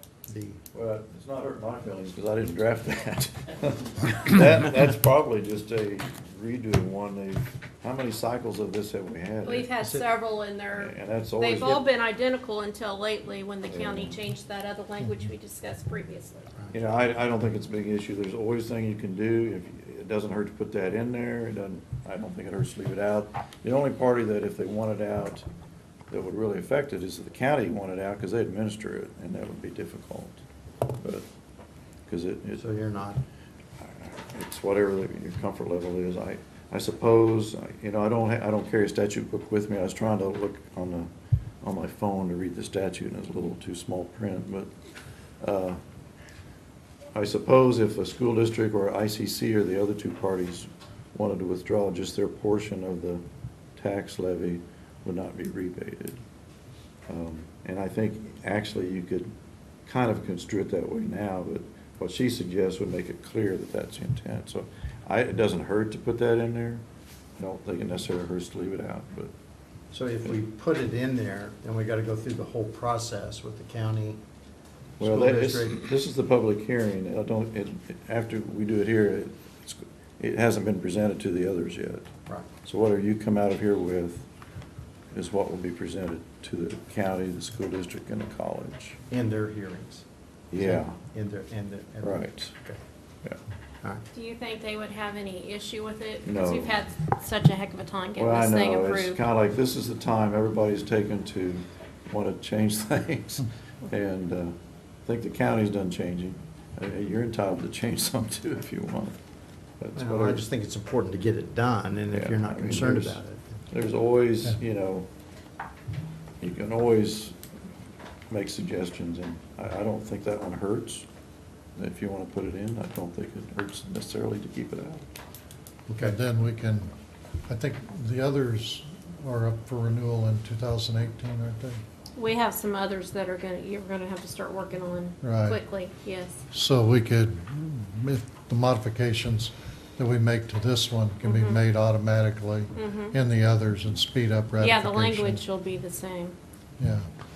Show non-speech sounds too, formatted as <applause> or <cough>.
the, Well, it's not hurt my feelings, because I didn't draft that. That, that's probably just a redo of one, they, how many cycles of this have we had? We've had several in there. And that's always, They've all been identical until lately, when the county changed that other language we discussed previously. you know, I, I don't think it's a big issue, there's always thing you can do, if, it doesn't hurt to put that in there, it doesn't, I don't think it hurts to leave it out. The only party that if they want it out, that would really affect it is if the county wanted out, because they administer it, and that would be difficult. But, because it, it. so you're not, it's whatever that your comfort level is. I, I suppose, I- you know, I don't, ha- I don't carry a statute book with me. I was trying to look on the, on my phone to read the statute, and it's a little too small print, but, uh, I suppose if a school district or ICC or the other two parties wanted to withdraw, just their portion of the tax levy would not be rebated. Um, And I think actually you could kind of construe it that way now, but what she suggests would make it clear that that's the intent. So I, it doesn't hurt to put that in there. I don't think it necessarily hurts to leave it out, but so if we put it in there, then we gotta go through the whole process with the county, Well, school that is, district. this is the public hearing, I don't, it, after we do it here, it's, it hasn't been presented to the others yet. Right. So whatever you come out of here with is what will be presented to the county, the school district, and the college. In their hearings. Yeah, In their, in their. in their- Right. Okay, yeah. all right. Do you think they would have any issue with it? No. Because we've had such a heck of a time getting Well, I this thing know, it's approved. kinda like, this is the time everybody's taken to wanna change <laughs> things, and, uh, I think the county's done changing. Uh, You're entitled to change <laughs> some too if you want. That's Well, I whatever- just think it's important to get it done, and if Yeah, you're not I mean, concerned there's- about it. There's always, Yeah. you know, you can always make suggestions, and I, I don't think that one hurts. If you want to put it in, I don't think it hurts necessarily to keep it out. And then we can, I think the others are up for renewal in 2018, aren't they? We have some others that are gonna, you're gonna have to start working on Right. quickly, yes. So we could, if the modifications that we make to this one can be Mhm. made automatically Mhm. in the others and speed up ratification. Yeah, the language will be the same. Yeah,